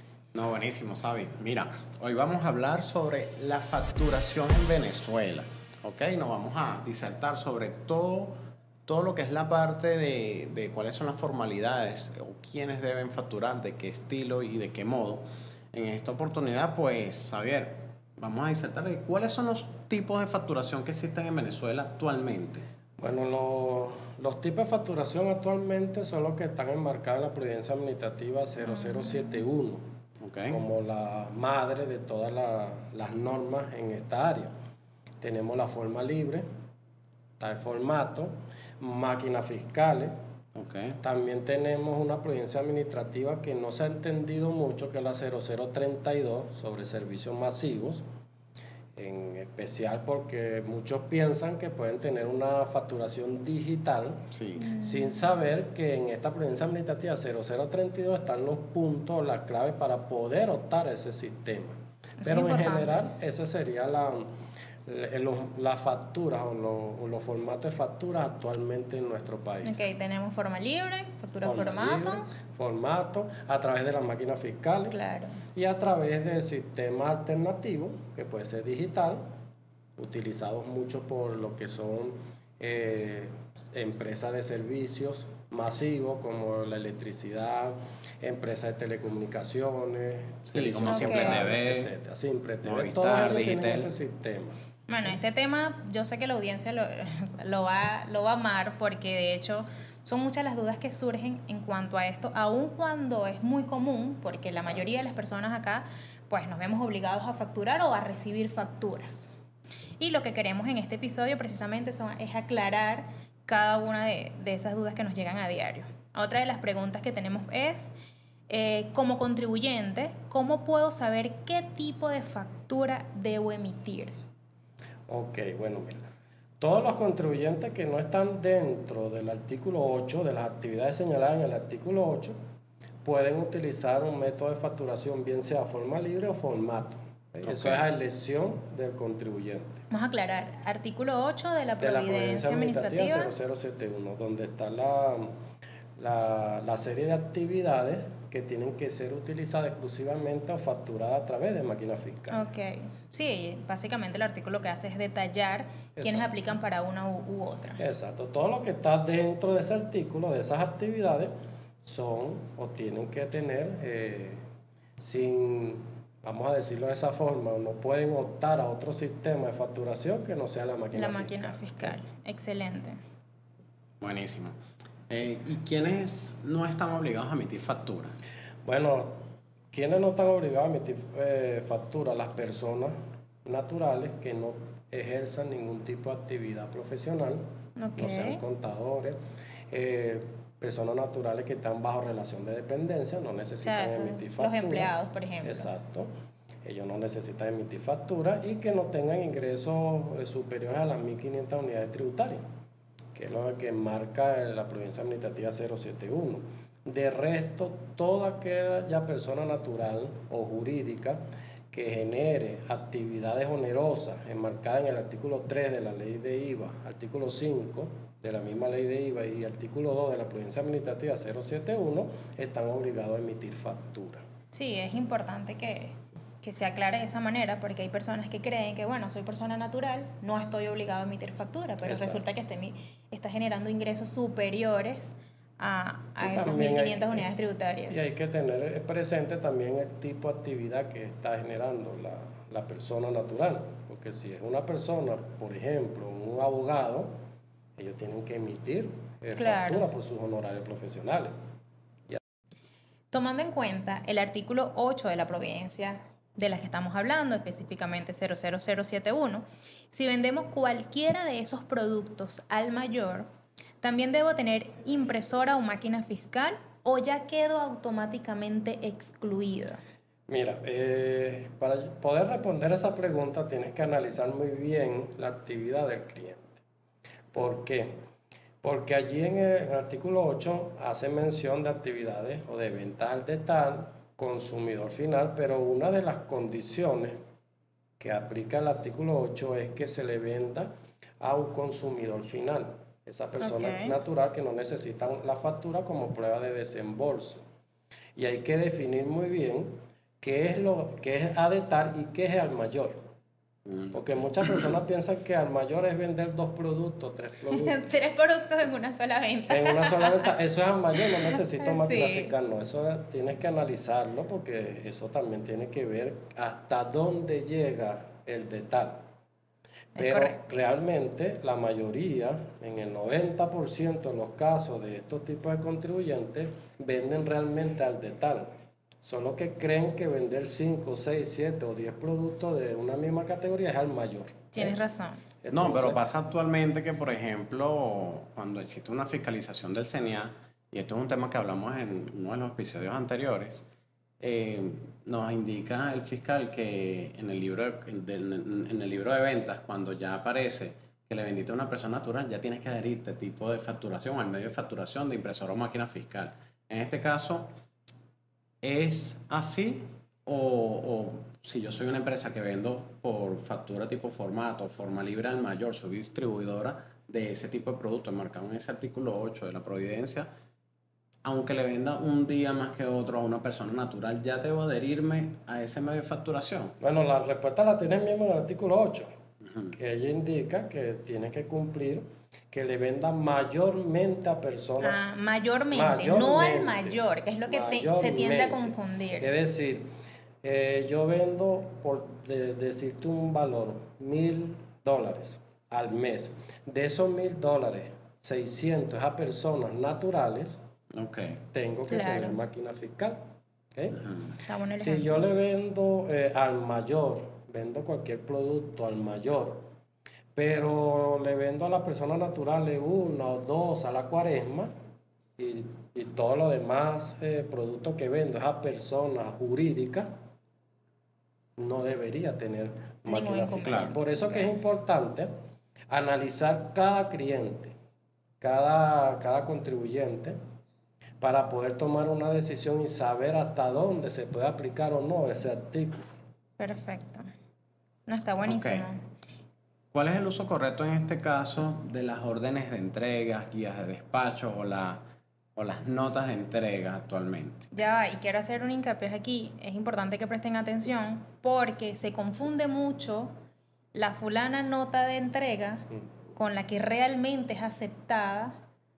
No, buenísimo, Sabi. Mira, hoy vamos a hablar sobre la facturación en Venezuela. ¿Ok? Nos vamos a disertar sobre todo, todo lo que es la parte de, de cuáles son las formalidades o quiénes deben facturar, de qué estilo y de qué modo. En esta oportunidad, pues, Javier, vamos a disertar de cuáles son los tipos de facturación que existen en Venezuela actualmente. Bueno, los, los tipos de facturación actualmente son los que están enmarcados en la Providencia Administrativa 0071 como la madre de todas las normas en esta área. Tenemos la forma libre, el formato, máquinas fiscales. También tenemos una provincia administrativa que no se ha entendido mucho, que es la 0032 sobre servicios masivos en especial porque muchos piensan que pueden tener una facturación digital sin saber que en esta provincia administrativa 0032 están los puntos, las claves para poder optar a ese sistema. Pero en general esa sería la, las facturas o, los formatos de facturas actualmente en nuestro país. Ok, tenemos forma libre, factura formato. formato, a través de las máquinas fiscales. Claro. Y a través de sistemas alternativos, que puede ser digital, utilizados mucho por lo que son eh, empresas de servicios masivos como la electricidad, empresas de telecomunicaciones, sí, como Siempre TV, etcétera. Siempre TV, todo ese sistema. Bueno, este tema yo sé que la audiencia lo, lo, va, lo va a amar porque de hecho son muchas las dudas que surgen en cuanto a esto, aun cuando es muy común, porque la mayoría de las personas acá, pues nos vemos obligados a facturar o a recibir facturas. Y lo que queremos en este episodio precisamente son, es aclarar cada una de, de, esas dudas que nos llegan a diario. Otra de las preguntas que tenemos es, eh, como contribuyente, ¿cómo puedo saber qué tipo de factura debo emitir? Ok, bueno, mira. Todos los contribuyentes que no están dentro del artículo 8, de las actividades señaladas en el artículo 8, pueden utilizar un método de facturación, bien sea forma libre o formato. Eso es a elección del contribuyente. Vamos a aclarar, artículo 8 de la Providencia, Administrativa, 0071, donde está la, la, la, serie de actividades que tienen que ser utilizadas exclusivamente o facturadas a través de máquinas fiscales. Ok, sí, básicamente el artículo que hace es detallar quiénes aplican para una u, otra. Exacto, todo lo que está dentro de ese artículo, de esas actividades, son o tienen que tener eh, sin, vamos a decirlo de esa forma, no pueden optar a otro sistema de facturación que no sea la máquina fiscal. La máquina fiscal, excelente. Buenísimo. Eh, ¿Y quiénes no están obligados a emitir factura? Bueno, ¿quiénes no están obligados a emitir eh, factura? Las personas naturales que no ejerzan ningún tipo de actividad profesional, no sean contadores, eh, personas naturales que están bajo relación de dependencia, no necesitan emitir factura. Los empleados, por ejemplo. Exacto. Ellos no necesitan emitir factura y que no tengan ingresos superiores a las 1.500 unidades tributarias que es lo que marca la provincia administrativa 071. De resto, toda aquella persona natural o jurídica que genere actividades onerosas enmarcadas en el artículo 3 de la ley de IVA, artículo 5 de la misma ley de IVA y artículo 2 de la provincia administrativa 071, están obligados a emitir factura. Sí, es importante que, que se aclare de esa manera, porque hay personas que creen que, bueno, soy persona natural, no estoy obligado a emitir factura, pero resulta que este, está generando ingresos superiores a, a esas 1.500 unidades tributarias. Y hay que tener presente también el tipo de actividad que está generando la, la persona natural, porque si es una persona, por ejemplo, un abogado, ellos tienen que emitir eh, factura por sus honorarios profesionales. Tomando en cuenta el artículo 8 de la Providencia de las que estamos hablando, específicamente 00071, si vendemos cualquiera de esos productos al mayor, también debo tener impresora o máquina fiscal o ya quedo automáticamente excluido. Mira, eh, para poder responder esa pregunta tienes que analizar muy bien la actividad del cliente. ¿Por qué? Porque allí en el, artículo 8 hace mención de actividades o de ventas al detalle consumidor final, pero una de las condiciones que aplica el artículo 8 es que se le venda a un consumidor final, esa persona natural que no necesita la factura como prueba de desembolso. Y hay que definir muy bien qué es lo que es adetar y qué es al mayor. Porque muchas personas piensan que al mayor es vender dos productos, tres productos. tres productos en una sola venta. En una sola venta. Eso es al mayor, no necesito máquina fiscal, no. Eso tienes que analizarlo porque eso también tiene que ver hasta dónde llega el detalle. Pero realmente la mayoría, en el 90% de los casos de estos tipos de contribuyentes, venden realmente al detalle. Solo que creen que vender 5, 6, 7 o 10 productos de una misma categoría es al mayor. Tienes razón. no, pero pasa actualmente que, por ejemplo, cuando existe una fiscalización del CENIA, y esto es un tema que hablamos en uno de los episodios anteriores, eh, nos indica el fiscal que en el, libro de, en el libro de ventas, cuando ya aparece que le vendiste a una persona natural, ya tienes que adherirte tipo de facturación, al medio de facturación de impresora o máquina fiscal. En este caso, ¿Es así? O, si yo soy una empresa que vendo por factura tipo formato, forma libre al mayor, soy distribuidora de ese tipo de productos marcado en ese artículo 8 de la Providencia, aunque le venda un día más que otro a una persona natural, ¿ya debo adherirme a ese medio de facturación? Bueno, la respuesta la tienes mismo en el artículo 8, que ella indica que tiene que cumplir que le venda mayormente a personas. Ah, mayormente, no al mayor, que es lo que se tiende a confundir. Es decir, eh, yo vendo, por decirte un valor, mil dólares al mes. De esos mil dólares, 600 es a personas naturales, tengo que tener máquina fiscal. Si yo le vendo eh, al mayor, vendo cualquier producto al mayor, pero le vendo a la persona natural una o dos a la cuaresma y, y todo lo demás eh, productos que vendo es a personas jurídicas, no debería tener máquina fiscal. Por eso que es importante analizar cada cliente, cada, cada contribuyente, para poder tomar una decisión y saber hasta dónde se puede aplicar o no ese artículo. Perfecto. No está buenísimo. ¿Cuál es el uso correcto en este caso de las órdenes de entrega, guías de despacho o, la, o las notas de entrega actualmente? Ya, y quiero hacer un hincapié aquí. Es importante que presten atención porque se confunde mucho la fulana nota de entrega mm. con la que realmente es aceptada